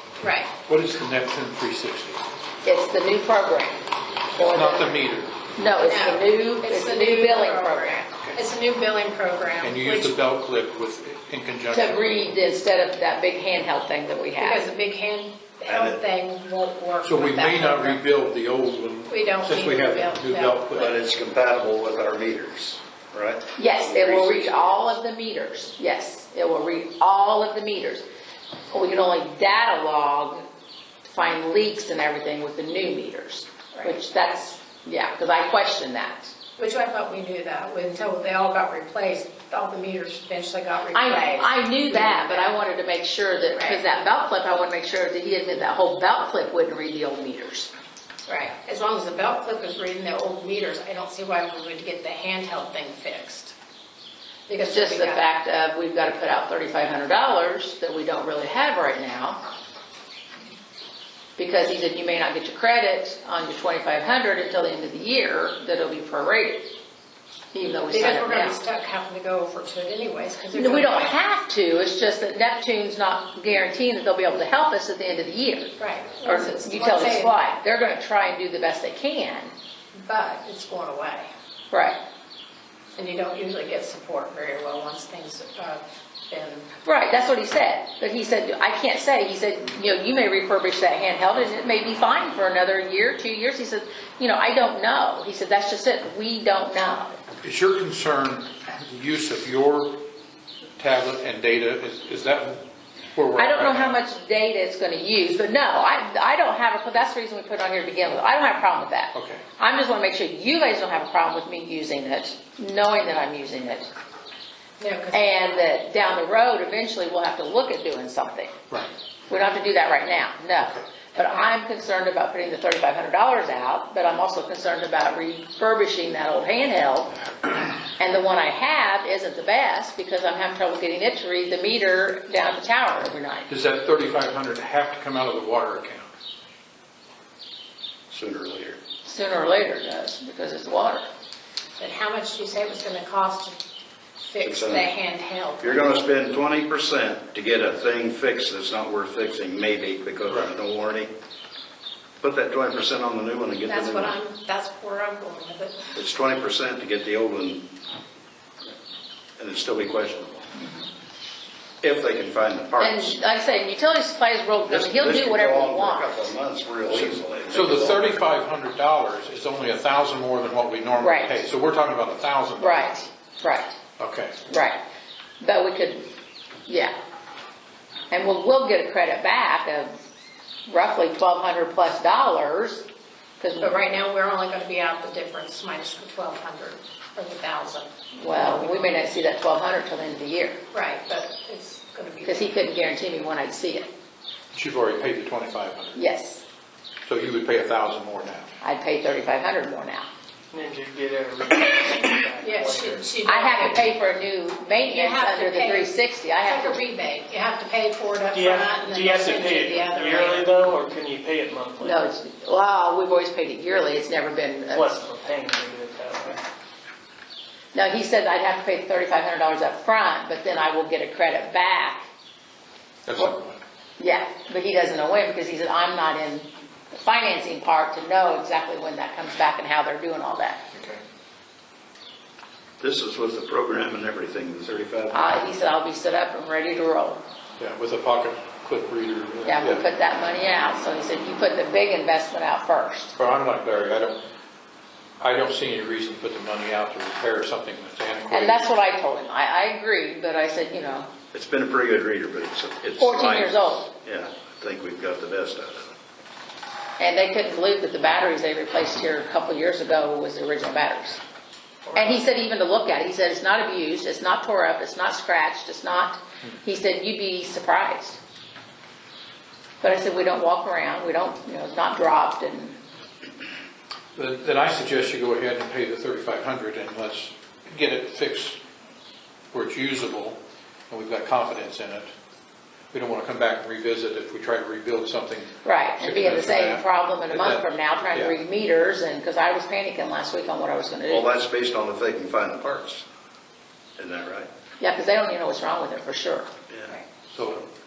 Right. What is Connect 10360? It's the new program. Not the meter, No, it's No, the new, it's the new billing program. It's the new billing program. and you use the which- belt clip with, in conjunction. To read instead of that big handheld thing that we Because have. the big hand, And held it- thing won't work. So we with that may not program. rebuild the old one. We don't Since need we to have rebuild the new that. belt But clip. it's compatible with our meters, right? Yes, it will reach all of the meters. Yes, it will read all of the meters. We can only data log, find leaks and everything with the new meters, which that's, yeah, because I question that. Which I thought we knew that, until they all got replaced, all the meters eventually got I, replaced. I knew that, but I wanted to make sure that, because that belt clip, I wanted to make sure that he admitted that whole belt clip wouldn't read the old meters. Right, as long as the belt clip is reading the old meters, I don't see why we would get the handheld thing fixed. Because It's just we the got- fact of, we've got to put out thirty-five hundred dollars that we don't really have right now. Because he said you may not get your credit on your twenty-five hundred until the end of the year, that'll be prorated, even though we signed Because we're up gonna be now. stuck having to go over to it anyways, because. No, We don't have to, it's just that Neptune's not guaranteeing that they'll be able to help us at the end of the year. Right. Or Once it's- once utilities they- fly, they're gonna try and do the best they can. But it's going away, Right. and you don't usually get support very well once things have been Right, that's what he said. But he said, I can't say, he said, you know, you may refurbish that handheld and it may be fine for another year, two years. He said, you know, I don't know. He said, that's just it, we don't know. Is your concern the use of your tablet and data? Is, is that where we're at? I don't know right how now? much data it's gonna use, but no, I, I don't have a, that's the reason we put it on here to begin with. I don't have a problem with that. Okay. I'm just wanna make sure you guys don't have a problem with me using it, knowing that I'm using it. Yeah, 'cause- And that down the road, eventually we'll have to look at doing something. Right. We don't have to do that right now, no. But I'm concerned about putting the thirty-five hundred dollars out, but I'm also concerned about refurbishing that old handheld. And the one I have isn't the best because I'm having trouble getting it to read the meter down the tower every night. Does that 3,500 have to come out of the water account? Sooner or later. Sooner or later it does because it's water. but how much do you say it was gonna cost to fix the Six hundred. handheld? You're gonna spend twenty percent to get a thing fixed that's not worth fixing, maybe, because there's no warranty. Put that twenty percent on the new one and get That's the new what one. I'm, that's where I'm going with it. It's twenty percent to get the old one, and it'd still be questionable. If they can find the And parts. like I say, utility supplies world, This- he'll this do could whatever go he on for A couple of wants. months real easily. So the $3,500 is only 1,000 more than what we normally Right. pay. So we're talking about 1,000. Right, right. Okay. Right, but we could, yeah. And we'll, we'll get a credit back of roughly twelve hundred plus dollars, because, But right now, we're only gonna be out the difference minus the twelve hundred or the thousand. well, we may not see that twelve hundred till the end of the year, Right, but it's gonna be. because he couldn't guarantee me when I'd see it. But you've already paid the 2,500. Yes, So you would pay 1,000 more now. I'd pay thirty-five hundred more now. Did you get a rebate? Yeah, she, she. I have to pay for a new You maintenance have to under the pay- three sixty, I have It's like a to, rebate. You have to pay for it up Do you front and have, then do you have to send you pay the other it way. yearly though, or can you pay it monthly? no, it's, well, we've always paid it yearly, it's never been. uh, a- Plus the payment, you do it that way. No, he said I'd have to pay thirty-five hundred dollars up front, but then I will get a credit back That's not what. Yeah, but he doesn't know when, because he said, I'm not in the financing part to know exactly when that comes back and how they're doing all that. Okay. This is with the program and everything, the thirty-five. Uh, he said, I'll be set up and ready to roll. Yeah, with a pocket clip reader. Yeah, we put that money out, so he said, you put the big investment out first. But I'm like Larry, I don't, I don't see any reason to put the money out to repair something that's antiquated. And that's what I told him, I, I agreed, but I said, you know, It's been a pretty good reader, but it's, it's. 14 light. years old. Yeah, I think we've got the best out of and they couldn't believe that the batteries they replaced here a couple years ago was the original batteries. And he said even to look at it, he said, it's not abused, it's not tore up, it's not scratched, it's not, he said, you'd be surprised. But I said, we don't walk around, we don't, you know, it's not dropped and, Then then I suggest you go ahead and pay the thirty-five hundred and let's get it fixed where it's usable and we've got confidence in it. We don't want to come back and revisit if we try to rebuild something. right, and six be in the months from same now. problem in a And month that- from now, trying to yeah. read meters and, because I was panicking last week on what I was gonna it. Well, do. that's based on if they can find the parts. Isn't that right? Yeah, because they don't even know what's wrong with it for sure. Yeah. So